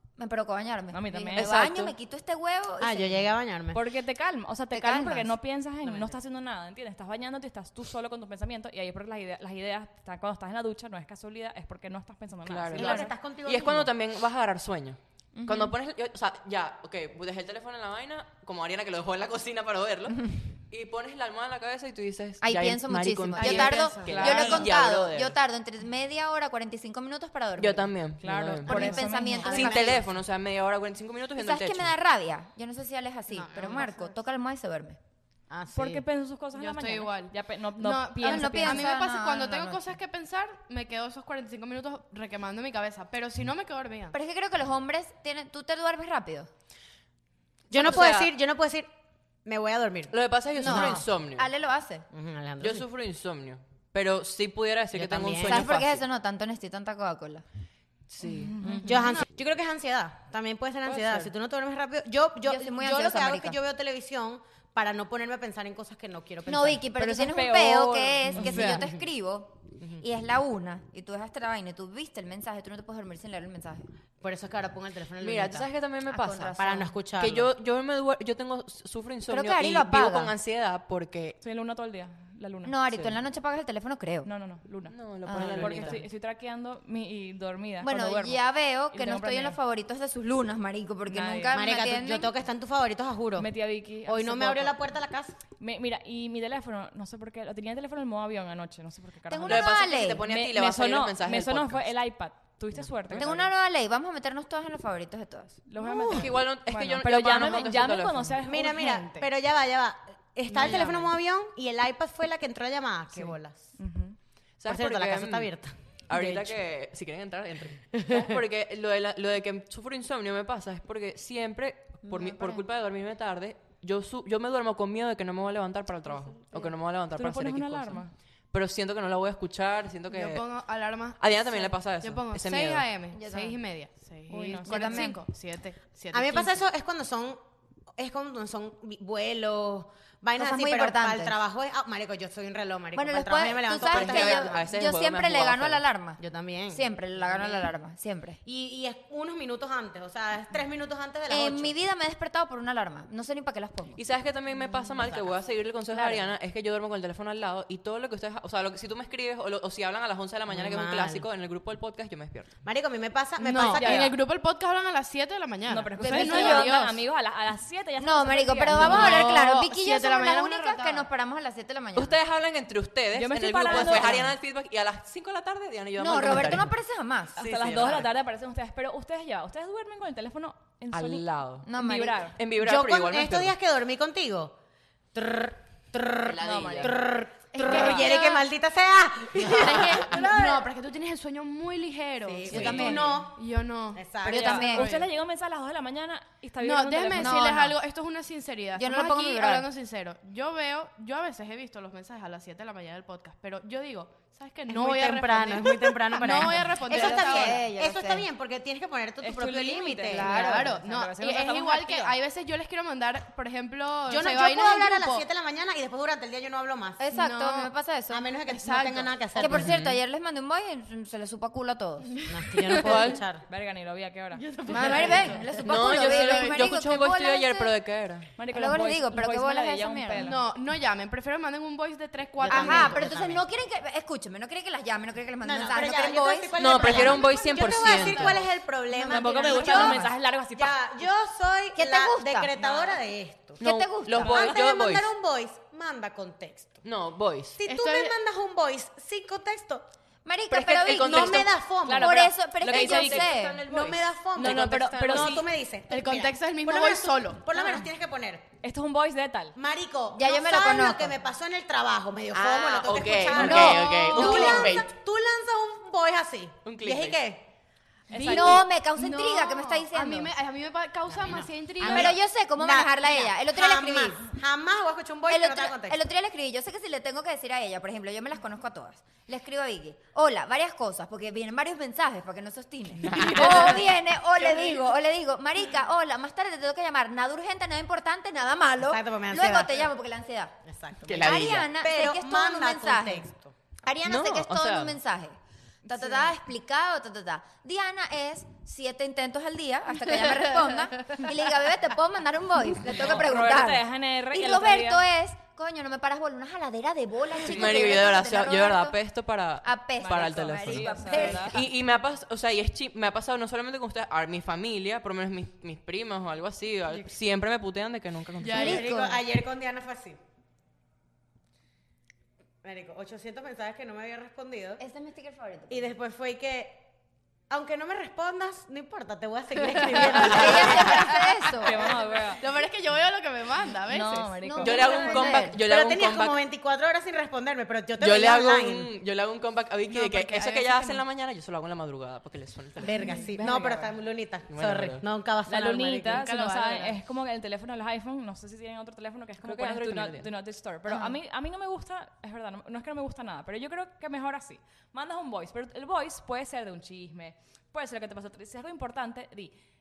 me provocó bañarme. A mí Dije, también. Me Exacto. baño, me quito este huevo. y Ah, se- yo llegué a bañarme. Porque te calma, o sea, te, Te calma calmas. porque no piensas en, no, estás haciendo nada, ¿entiendes? Estás bañándote, estás tú solo con tus pensamientos y ahí es porque las, idea- las ideas, están, cuando estás en la ducha, no es casualidad, es porque no estás pensando en nada. Claro. ¿sí? Claro, estás contigo Y es mismo. cuando también vas a agarrar sueño. Cuando pones, yo- o sea, ya, ok, dejé el teléfono en la vaina, como Ariana que lo dejó en la cocina para verlo, y pones la almohada en la cabeza y tú dices, Ahí ya, pienso marico, muchísimo. empiezo. Yo tardo, pienso. Qué yo lo he ladilla, contado, brother. yo tardo entre media hora, 45 minutos para dormir. Yo también. yo Claro, también. Por, Por mis eso mismo. pensamientos. Sin de marido. teléfono, o sea, media hora, 45 minutos viendo el ¿Sabes techo. qué me da rabia? Yo no sé si Ale es así, No, pero no, Marco, toca el almohada y se duerme. Ah, sí. Porque pienso sus cosas en Yo la estoy mañana. igual. Ya pe- no, no, No, ah, piensa, no piensa. a mí piensa me pasa nada cuando en la tengo noche. cosas que pensar, me quedo esos 45 minutos requemando mi cabeza. Pero si no, me quedo dormida. Pero es que creo que los hombres tienen... ¿Tú te duermes rápido? Yo no O puedo sea- decir, yo no puedo decir, me voy a dormir. Lo que pasa es que yo sufro insomnio. Ale lo hace. Ujú, Alejandro, Yo sí. sufro insomnio. Pero sí pudiera decir Yo que tengo un también. sueño ¿Sabes por qué es fácil. eso? No, tanto honesto y tanta Coca-Cola. Sí. Yo, es ansi- yo creo que es ansiedad. También puede ser ansiedad. ser. Si tú no te duermes rápido. Yo, yo, Yo soy muy yo lo que ansiosa, hago marica. es que yo veo televisión para no ponerme a pensar en cosas que no quiero pensar. No, Vicky, pero, Pero tú eso es tienes un peo peor. que es O que si sea. yo te escribo y es la una y tú dejaste la vaina y tú viste el mensaje, tú no te puedes dormir sin leer el mensaje. Por eso es que ahora pongo el teléfono en la Mira, luneta, ¿tú sabes qué también me Ah, con pasa? razón. Para no escuchar. Que yo, yo, me, duer- yo tengo, sufro insomnio Ari y lo vivo apaga. con ansiedad porque... Soy luna todo el día, la luna. No, Ari, Sí. tú en la noche apagas el teléfono, creo. no, no, no, luna. No, lo Ah, pone en la Porque lunita. estoy, estoy traqueando mi, y dormida. cuando bueno, duermo. ya veo Y que no estoy en tengo aprendido. los favoritos de sus lunas, marico, porque Nadie. nunca me Marica, tú- atienden. yo tengo que estar en tus favoritos, a juro. Metí a Vicky. Hoy hace no me abrió poco. la puerta de la casa. Mi- mira, y mi teléfono, no sé por qué, lo tenía el teléfono en modo avión anoche, no sé por qué. carajo. Tengo Lo una que pasa es que Ale, si te pone a ti Me- le me va a salir sonó- los mensajes Me del sonó fue podcast. el iPad. Tuviste suerte. que Tengo salió. una nueva ley, vamos a meternos todas en los favoritos de todas. Los voy a meter. que igual no- es que yo no- pero yo para no llámame, contesto el llámame teléfono. cuando sea Mira, mira, urgente. pero ya va, ya va. Está No el teléfono en modo llames. avión y el iPad fue la que entró la llamada. Qué bolas. Por cierto, la qué? casa está Mm, abierta. Ahorita que, si quieren entrar, entren. ¿Sabes Porque lo de, la- lo de que sufro insomnio me pasa es porque siempre, por, mi- por culpa de dormirme tarde, yo, su- yo me duermo con miedo de que no me voy a levantar para el trabajo. O que no me voy a levantar ¿Tú no para hacer pones X una cosa. alarma? Pero siento que no la voy a escuchar, siento que... Yo pongo alarmas. A Diana también le pasa eso, Yo pongo ese 6 miedo. a.m., Yo 6 y también. media, 6 Uy, y no, yo 45, 7, 7. A mí me pasa eso es cuando son es cuando son vi- vuelos, vainas Cosas así, muy pero para el importantes. trabajo es, ah, marico, yo soy un reloj, marico. Bueno, para el trabajo después, tú yo me levanto este por sabes cuatro ejemplo, de la a veces que el yo, yo juego me siempre ha le jugado gano a la feo. alarma. mañana. Yo también. Siempre le gano a la alarma, siempre. Y, y es unos minutos antes, o sea, es tres minutos antes de las En ocho. mi vida me he despertado por una alarma. No sé ni para qué las pongo. Y sabes que también me pasa mal, que voy a seguir el consejo de Ariana, es que yo duermo con el teléfono al lado y todo lo que ustedes, o sea, lo que, si tú me escribes o, lo- o si hablan a las 11 de la mañana, que es un Mal. clásico, en el grupo del podcast yo me despierto. Marico, a mí me pasa, me no, pasa que en el grupo del podcast hablan a las 7 de la mañana. No, pero es que Pero ustedes no no yo- levantan, amigos, a, la- a las 7 ya se No, pasó el marico, día. pero vamos a hablar No, claro. Vicky y yo siete de somos la las mañana es una únicas que ratada. nos paramos a las 7 de la mañana. Ustedes hablan entre ustedes Yo me en estoy el grupo, parando. después Ariana el feedback y a las 5 de la tarde Diana y yo damos No, el Roberto comentario. no aparece jamás. Hasta Sí, las sí, 2 de la claro. tarde aparecen ustedes, pero ustedes ya, ustedes duermen con el teléfono en Al soli- lado. No, en marico. vibrar. En vibrar, yo pero con igual me estos días despierto. que dormí contigo. Trrr, trrr, Ladilla. trrr, Es que trrr, yo- y eres que maldita sea. no, pero es que tú tienes el sueño muy ligero. Sí, Yo sí. también. Tú no. Y Yo no. Exacto. Pero yo también. Usted le llega un mensaje a las 2 de la mañana y está vibrando No, el déjenme teléfono. No, decirles no. algo. Esto es una sinceridad. Yo no Estamos lo pongo aquí vibrar. hablando sincero. Yo veo, yo a veces he visto los mensajes a las 7 de la mañana del podcast, pero yo digo, ¿Sabes qué? Es No muy voy a temprano, es responder. muy temprano para No eso. voy a responder. Eso está lo bien, sé, yo lo eso está sé. bien, porque tienes que ponerte tu Es tu propio límite, límite. claro. Claro, o sea, no, a veces y nosotros es estamos igual que activos. hay veces yo les quiero mandar, por ejemplo, Yo, no, se yo vainas puedo en hablar a las grupo. 7 de la mañana y después durante el día yo no hablo más. Exacto, No. a mí me pasa eso. A menos de que Exacto. no tenga nada que hacer. Que por pues. cierto, ayer les mandé un voy y se le supo a culo a todos. No, es que yo no puedo ¿Cuál? escuchar. Verga, ni lo vi a qué hora. Mami, mari, ven, le supo a No, culo. yo, ve, sí lo- los yo maricos, escuché qué un voice tuyo bolas ayer, ese. pero ¿de qué era? Marico, Luego los les digo, voice- pero los qué voice me bolas la es ladilla esa un mierda. pelo. No, no llamen, prefiero que manden un voice de 3, 4 también, Ajá, yo pero entonces también. no quieren que. Escúchame, no quieren que las llamen, no quieren que les No, manden no, mensajes, pero no ya, quieren yo te voy a voice. decir cuál es No, el prefiero un problema. voice 100%. Yo te voy a decir cuál es el problema. Tampoco que me yo- gustan los yo- mensajes largos así, Ya, yo soy ¿Qué te la gusta? decretadora de esto. ¿Qué No, te gusta? Los voice, Antes yo de mandar voice. un voice, manda contexto. No, voice. Si tú Esto me es- mandas un voice sin contexto, Ah, Marica, Pero es pero, que el Vicky, no contexto- me da fomo. Claro, por pero eso, pero lo es que, que dice yo Vicky sé. está en el no voice. me da fomo. No, no, pero- pero no, sí- tú me dices. el mira, contexto es el mismo por lo menos voice tú- solo. Por lo menos tienes que poner. Esto es un voice de tal. Marico, Ya no yo me lo sabes conozco. que me pasó en el trabajo, medio Ah, fomo, lo tengo ok, que escuchar. ok, No. ok, un Tú, clickbait. lanzas, tú lanzas un voice así. Un ¿Y es clickbait. y qué? Exacto. No, me causa intriga, ¿qué me está diciendo? A mí me, a mí me pa- causa demasiada intriga. Pero yo sé cómo Na- manejarla a mira, ella. El otro día le escribí. Jamás, jamás voy a escuchar un voice El que no otro, tenga contexto. el otro día le escribí, yo sé que si le tengo que decir a ella, por ejemplo, yo me las conozco a todas. Le escribo a Vicky, hola, varias cosas, porque vienen varios mensajes para que no sostiene. o viene, o le digo, o le digo, marica, hola, más tarde te tengo que llamar, nada urgente, nada importante, nada malo. Exacto, porque me da Luego ansiedad. te llamo porque la ansiedad. Exacto. Que la diga. Ariana, sé Pero que es todo en un manda mensaje. contexto. Ariana sé No, que es o todo en sea- un mensaje. Ta, ta, ta, explicado, ta, ta, ta. Diana es siete intentos al día hasta que ella me responda y le diga, bebé, ¿te puedo mandar un voice? Le tengo que No, preguntar. Roberto te deja en R y y al otro día- Roberto es, coño, no me paras bola, una jaladera de bola, chico. que Marico, yo debe de verdad, contestar yo de verdad Roberto. apesto para, Apesto, para el marico, teléfono. marico, Sí, o sea, apesto. Y, y me ha pasado, o sea, y es chi- me ha pasado no solamente con ustedes, a mi familia, por lo menos mis, mis primas o algo así, al- siempre me putean de que nunca contesto. Ya, Marico. Marico, ayer con Diana fue así. Marico, 800 mensajes que no me había respondido. Este es mi sticker favorito. Y después fue que, aunque no me respondas, no importa, te voy a seguir escribiendo. ella siempre hace eso. Qué mamá, wea. Lo peor es que yo veo lo que me manda a veces. No, marico. No, Yo le hago un Responder. comeback, yo le pero hago un tenías como comeback. 24 horas sin responderme, pero yo te Yo le, veía hago online. un, yo le hago un comeback a Vicky No, de que porque eso hay que veces ella que hace en no. la mañana, yo se lo hago en la madrugada porque le suena el teléfono. Verga, sí. No, pero está muy lunita. Bueno, Sorry. pero- Nunca vas a La sonar, lunita, marico. si lo no van a saben, lograr. es como el teléfono de los iPhone, no sé si tienen otro teléfono que es como Creo que que Android do, también not, lo do not disturb. Pero a mí, a mí no me gusta, es verdad, no, no es que no me gusta nada, pero yo creo que mejor así. Mandas un voice, pero el voice puede ser de un chisme, puede ser lo que te pasó. Si es algo importante, di,